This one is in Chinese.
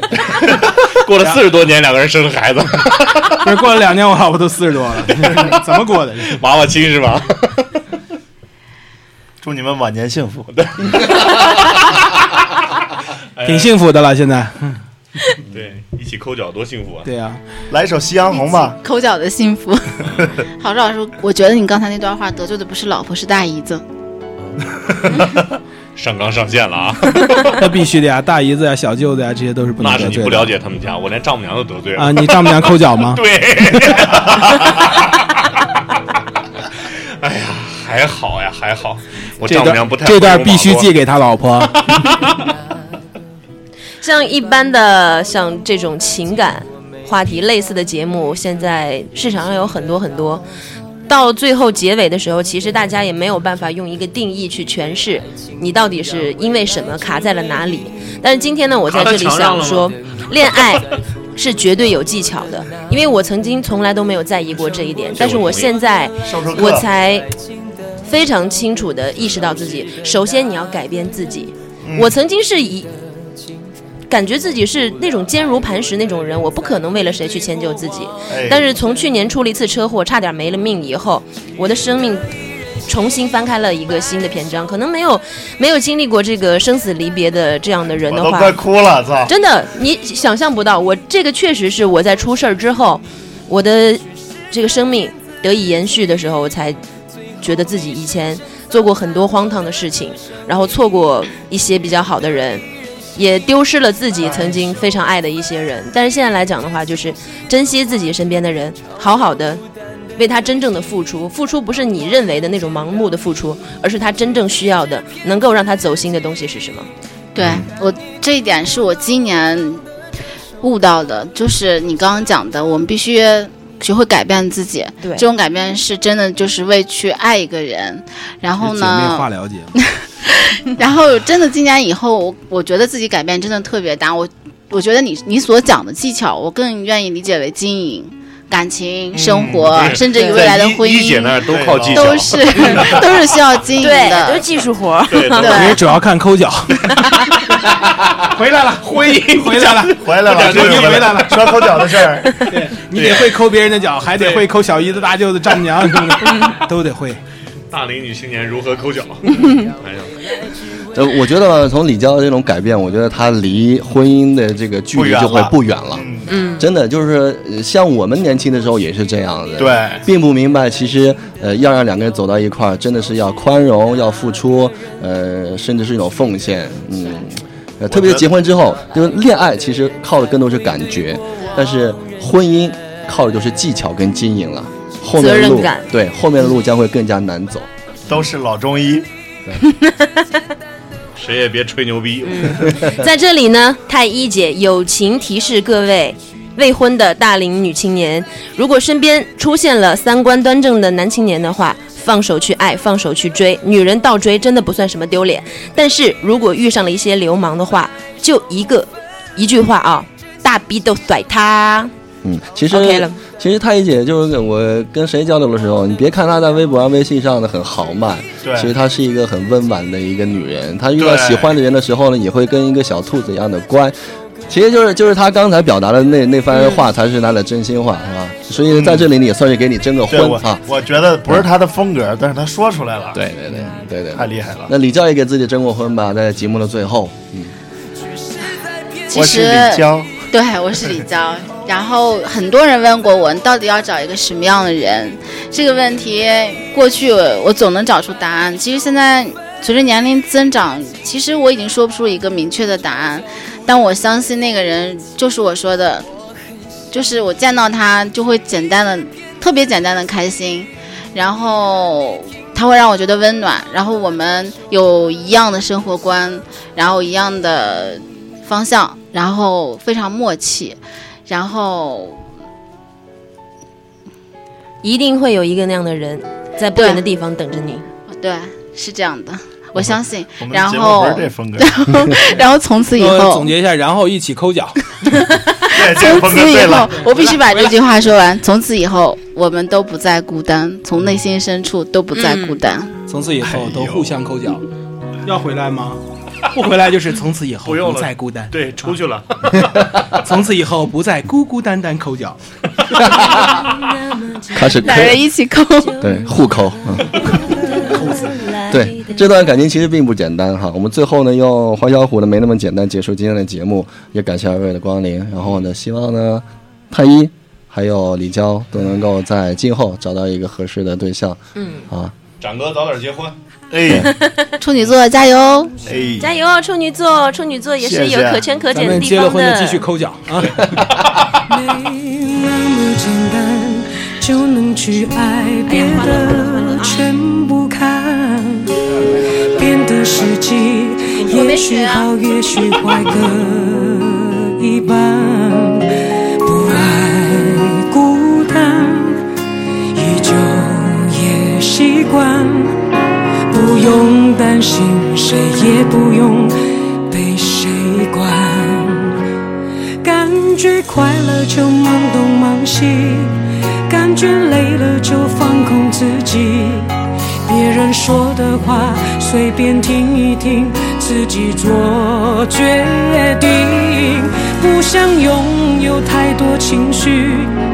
过了四十多年，两个人生了孩子，不啊是过了两年，我老婆都四十多 了，怎么过的？娃娃亲是吧？祝你们晚年幸福。 挺幸福的了，现在。 对，一起抠脚多幸福啊！对呀，来一首《夕阳红》吧。抠脚的幸 福。郝周老师，我觉得你刚才那段话得罪的不是老婆，是大姨子。上纲上线 了啊！那必须的呀，大姨子呀、小舅子呀，这些都是不能那是得你罪的。不了解他们家，我连丈母娘都得罪了。啊！你丈母娘抠脚吗？对，哎呀，还好呀，还好， 我这丈母娘段不太这段会必用须网络寄给他 老婆。像一般的像这种情感话题类似的节目，现在市场上有很多很多。到最后结尾的时候，其实大家也没有办法用一个定义去诠释你到底是因为什么卡在了哪里。但是今天呢，我在这里想说，恋爱是绝对有技巧的，因为我曾经从来都没有在意过这一点，但是我现在授受我课，才非常清楚的意识到自己，首先你要改变自己。嗯我曾经是以感觉自己是那种坚如磐石那种人，我不可能为了谁去迁就自己。哎但是从去年出了一次车祸，差点没了命以后，我的生命重新翻开了一个新的篇章。可能没有没有经历过这个生死离别的这样的人我的都话，快哭了，哦操！真的，你想象不到，我这个确实是我在出事儿之后，我的这个生命得以延续的时候，我才觉得自己以前做过很多荒唐的事情，然后错过一些比较好的人，也丢失了自己曾经非常爱的一些人。但是现在来讲的话，就是珍惜自己身边的人，好好的。为他真正的付出，付出不是你认为的那种盲目的付出，而是他真正需要的，能够让他走心的东西是什么？对嗯我这一点是我今年悟到的，就是你刚刚讲的，我们必须学会改变自己。对这种改变是真的，就是为去爱一个人。然后姐妹话呢， 了解吗，然后真的今年以后，我我觉得自己改变真的特别大。我我觉得你你所讲的技巧，我更愿意理解为经营、感情、生活，嗯对甚至于未来的在一婚一姐姻，那儿都靠技巧，都 是都是需要经营的。都是技术活儿。对，对其实主要看抠 脚。回来了，婚姻 回来了，回来了，两个人终于回来了，说抠脚的事儿。你得会抠别人的脚，还得会抠小姨子、大舅子、丈母 娘，什么嗯的都得会。大龄女青年如何抠脚？ 哎呀，呃，我觉得从李娇的这种改变，我觉得她离婚姻的这个 距离就会不远了。嗯，真的就是呃像我们年轻的时候也是这样的，对并不明白其实呃要让两个人走到一块儿，真的是要宽容，要付出，呃，甚至是一种奉献，嗯。呃特别是结婚之后，因为恋爱其实靠的更多是感觉，但是婚姻靠的就是技巧跟经营了。后面的责路任感对后面的路将会更加难走。都是老中医，谁也别吹牛逼。嗯 在这里呢，太一姐友情提示各位未婚的大龄女青年，如果身边出现了三观端正的男青年的话，放手去爱，放手去追，女人倒追真的不算什么丢脸。但是如果遇上了一些流氓的话，就一个一句话啊，大逼都甩他。嗯，其实 OK 了，其实太医姐就是我跟谁交流的时候，你别看她在微博啊、微信上的很豪迈，对其实她是一个很温婉的一个女人。她遇到对喜欢的人的时候呢，也会跟一个小兔子一样的乖。其实就是就是她刚才表达的那那番嗯话，才是她的真心话，是吧？所以在这里，你也算是给你征个对婚我啊。我觉得不是他的风格，但是他说出来了，对对对对对太厉害了。那李教也给自己征过婚吧，在节目的最后，嗯，其我是实李娇，对，我是李娇。然后很多人问过我，你到底要找一个什么样的人？这个问题过去我总能找出答案。其实现在随着年龄增长，其实我已经说不出一个明确的答案。但我相信那个人就是我说的，就是我见到他就会简单的、特别简单的开心，然后他会让我觉得温暖，然后我们有一样的生活观，然后一样的方向，然后非常默契，然后一定会有一个那样的人，在不远的地方等着你。对，是这样的，我相信我。们然的节目后不是，这 风格，然后从此以 呃后总，结一下，然后一起抠脚。对这从个风此格以对后了。，我必须把这句 话说完。从此以后，我们都不再孤单，从内心深处都不再孤单。从此以后都互相抠脚。要回来吗？不回来就是从此以后不用了不再孤单，对，出去了。 从此以后不再孤孤单单抠脚。开始俩人一起抠，对，互抠，嗯，对，这段感情其实并不简单哈。我们最后呢，用黄小琥的《没那么简单》结束今天的节目，也感谢二位的光临。然后呢，希望呢，太一还有李娇都能够在今后找到一个合适的对象。嗯，啊，展哥早点结婚，哎处女座加油！哎，加油，啊处女座，处女座也是有谢谢可圈可咱点的们地结了方婚的继续抠脚啊！那么简单就能去爱，别的全不看，变得实际，也许好，也许坏各一半。不爱孤单，依旧也习惯，不用担心，谁也不用被谁管。感觉快乐就忙东忙西，感觉累了就放空自己。别人说的话随便听一听，自己做决定。不想拥有太多情绪，